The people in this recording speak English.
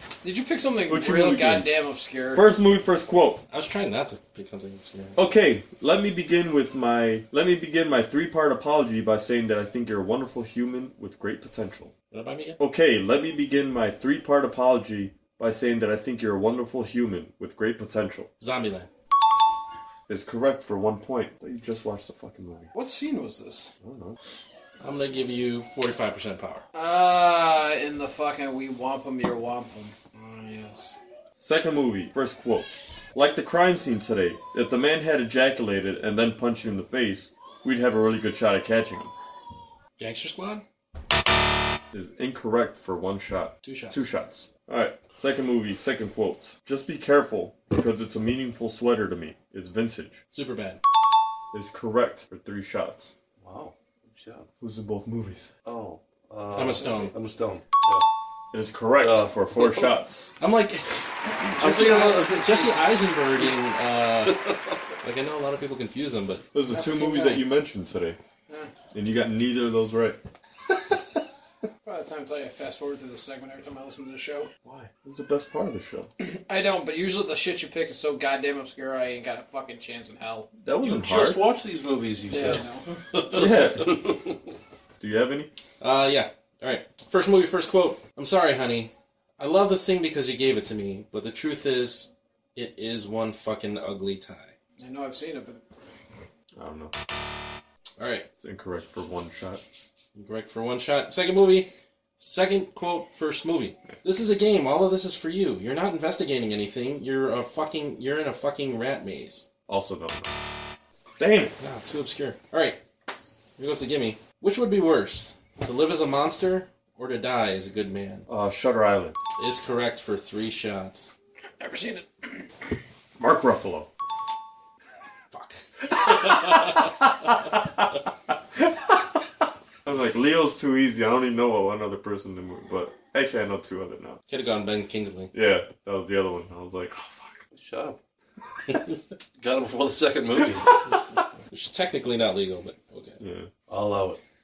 Did you pick something What you real really did. goddamn obscure? first movie, first quote. I was trying not to pick something. obscure. Okay, let me begin with my let me begin my three part apology by saying that I think you're a wonderful human with great potential. Did I buy me yet? Okay, let me begin my three part apology by saying that I think you're a wonderful human with great potential. Zombieland. Is correct for one point. But you just watched the fucking movie. What scene was this? I don't know. I'm gonna give you 45% power. Ah, in the fucking we wampum your wampum. Oh, yes. Second movie, first quote. Like the crime scene today, if the man had ejaculated and then punched you in the face, we'd have a really good shot at catching him. Gangster Squad. Is incorrect for one shot. Two shots. Two shots. Alright, second movie, second quote. Just be careful, because it's a meaningful sweater to me. It's vintage. Super bad. Is correct for three shots. Wow. Good job. Who's in both movies? Oh. Uh, Emma Stone. I'm a stone. Is correct Uh, for four shots. I'm like Jesse, uh, Jesse Eisenberg and uh, like I know a lot of people confuse them, but Those are two seen movies that. that you mentioned today. Yeah. And you got neither of those right. By the time I fast forward through the segment every time I listen to the show, Why? This is the best part of the show. I don't. But usually the shit you pick is so goddamn obscure, I ain't got a fucking chance in hell. That wasn't Just hard. watch these movies, you Yeah, said. no. Yeah. Do you have any? uh, yeah. All right. First movie, first quote. I'm sorry, honey. I love this thing because you gave it to me, but the truth is, it is one fucking ugly tie. I know I've seen it, but I don't know. All right. It's incorrect for one shot. Correct for one shot. Second movie, second quote, first movie. This is a game. All of this is for you. You're not investigating anything. You're a fucking. You're in a fucking rat maze. Also don't know. Damn it. Ah, too obscure. All right. Here goes the gimme. Which would be worse, to live as a monster or to die as a good man? Uh, Shutter Island. Is correct for three shots. never seen it. Mark Ruffalo. Fuck. I was like, Leo's too easy. I only know one other person in the movie, but actually I know two other now. Could have gone Ben Kingsley. Yeah, that was the other one. I was like, oh fuck. Shut up. Got it before the second movie. Which is technically not legal, but okay. Yeah. I'll allow it.